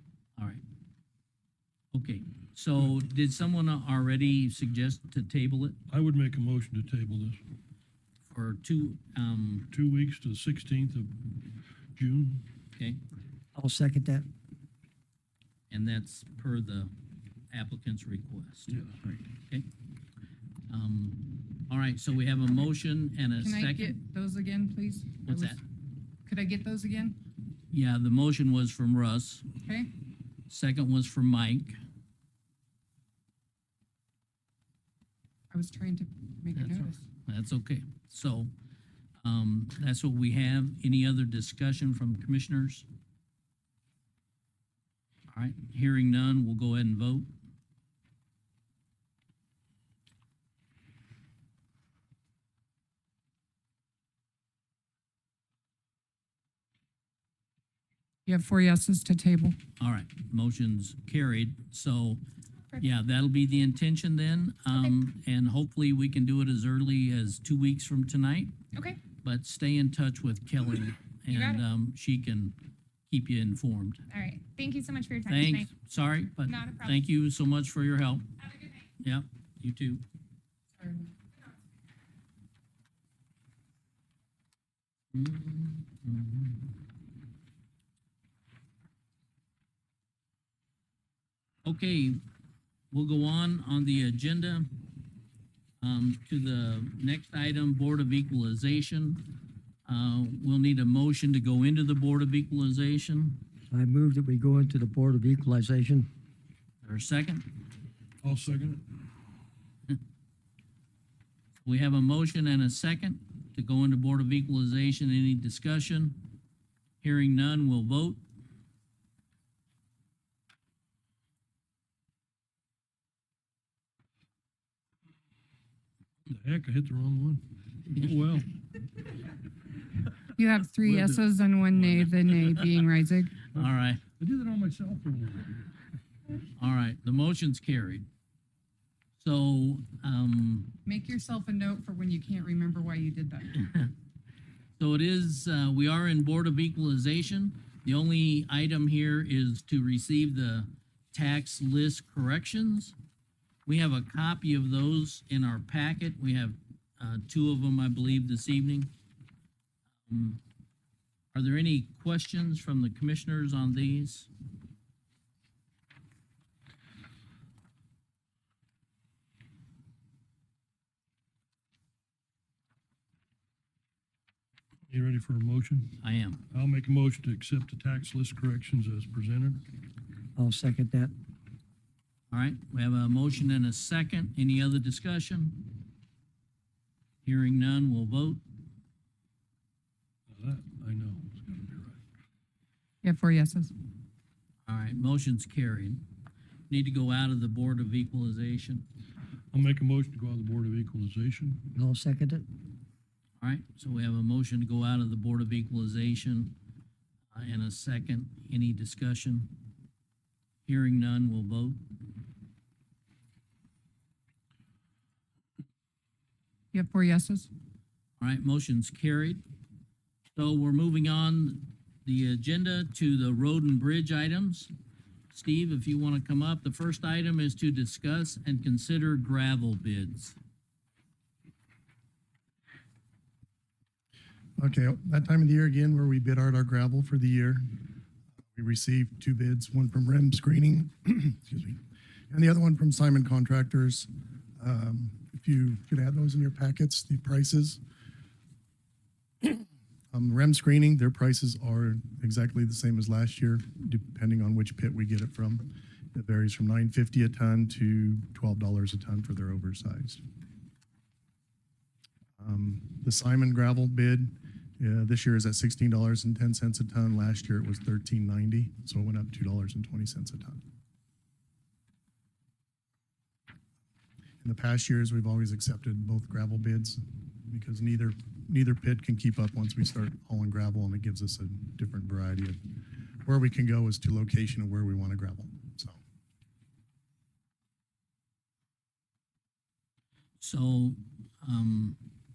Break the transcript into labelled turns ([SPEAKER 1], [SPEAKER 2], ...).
[SPEAKER 1] all right. Okay, so did someone already suggest to table it
[SPEAKER 2] I would make a motion to table this,
[SPEAKER 1] for two, um,
[SPEAKER 2] two weeks to the 16th of June.
[SPEAKER 1] okay?
[SPEAKER 3] I'll second that.
[SPEAKER 1] And that's per the applicant's request. Okay. Um, all right, so we have a motion and a
[SPEAKER 4] Can I
[SPEAKER 1] second.
[SPEAKER 4] get those again, please? I
[SPEAKER 1] What's
[SPEAKER 4] was-
[SPEAKER 1] that?
[SPEAKER 4] Could I get those again?
[SPEAKER 1] Yeah, the motion was from Russ,
[SPEAKER 4] Okay,
[SPEAKER 1] second was from Mike.
[SPEAKER 4] I was trying to make a
[SPEAKER 1] That's all right.
[SPEAKER 4] notice.
[SPEAKER 1] That's okay. So, um, that's what we have. Any other discussion from commissioners? All right, hearing none, we'll go ahead and vote.
[SPEAKER 4] You have four yeses to table.
[SPEAKER 1] All right, motion's carried. So, yeah, that'll be the intention then. Um, and hopefully we can do it as early as two weeks from tonight.
[SPEAKER 5] Okay,
[SPEAKER 1] But stay in touch with Kelly
[SPEAKER 5] You got
[SPEAKER 1] and,
[SPEAKER 5] it.
[SPEAKER 1] um, she can keep you informed.
[SPEAKER 5] all right. Thank you so much for your time tonight.
[SPEAKER 1] Thanks, sorry, but
[SPEAKER 5] Not a problem.
[SPEAKER 1] thank you so much for your help.
[SPEAKER 5] Have a good
[SPEAKER 1] Yep,
[SPEAKER 5] night.
[SPEAKER 1] you too. Okay, we'll go on on the agenda um, to the next item, Board of Equalization. Uh, We'll need a motion to go into the Board of Equalization.
[SPEAKER 3] I move that we go into the Board of Equalization.
[SPEAKER 1] Or a second?
[SPEAKER 2] I'll second
[SPEAKER 1] We have a motion and a second to go into Board of Equalization. Any discussion? Hearing none, we'll vote.
[SPEAKER 2] it. The heck, I hit the wrong one. Oh, Well,
[SPEAKER 4] You have three
[SPEAKER 2] Where the-
[SPEAKER 4] yeses and one nay, the nay being Reisig.
[SPEAKER 1] All right,
[SPEAKER 2] I did it on my cell phone.
[SPEAKER 1] all right, the motion's carried. So, um,
[SPEAKER 4] Make yourself a note for when you can't remember why you did that.
[SPEAKER 1] so it is, uh, we are in Board of Equalization. The only item here is to receive the tax list corrections. We have a copy of those in our packet. We have, uh, two of them, I believe, this evening. Um, Are there any questions from the commissioners on these?
[SPEAKER 2] You ready for a motion?
[SPEAKER 1] I am.
[SPEAKER 2] I'll make a motion to accept the tax list corrections as presented.
[SPEAKER 3] I'll second that.
[SPEAKER 1] All right, we have a motion and a second. Any other discussion? Hearing none, we'll vote.
[SPEAKER 2] Now That, I know, it's gotta be right.
[SPEAKER 4] You have four yeses.
[SPEAKER 1] All right, motion's carried. Need to go out of the Board of Equalization.
[SPEAKER 2] I'll make a motion to go on the Board of Equalization.
[SPEAKER 3] I'll second it.
[SPEAKER 1] All right, so we have a motion to go out of the Board of Equalization uh, and a second. Any discussion? Hearing none, we'll vote.
[SPEAKER 4] You have four yeses.
[SPEAKER 1] All right, motion's carried. So we're moving on the agenda to the road and bridge items. Steve, if you want to come up, the first item is to discuss and consider gravel bids.
[SPEAKER 6] Okay, that time of the year again where we bid out our gravel for the year. We received two bids, one from REM Screening, excuse me, and the other one from Simon Contractors. Um, If you could add those in your packets, the prices. Um, REM Screening, their prices are exactly the same as last year, depending on which pit we get it from. It varies from nine fifty a ton to twelve dollars a ton for their oversized. Um, The Simon gravel bid, uh, this year is at sixteen dollars and ten cents a ton. Last year it was thirteen ninety, so it went up two dollars and twenty cents a ton. In the past years, we've always accepted both gravel bids because neither, neither pit can keep up once we start hauling gravel and it gives us a different variety of where we can go as to location of where we want to gravel, so.
[SPEAKER 1] So, um,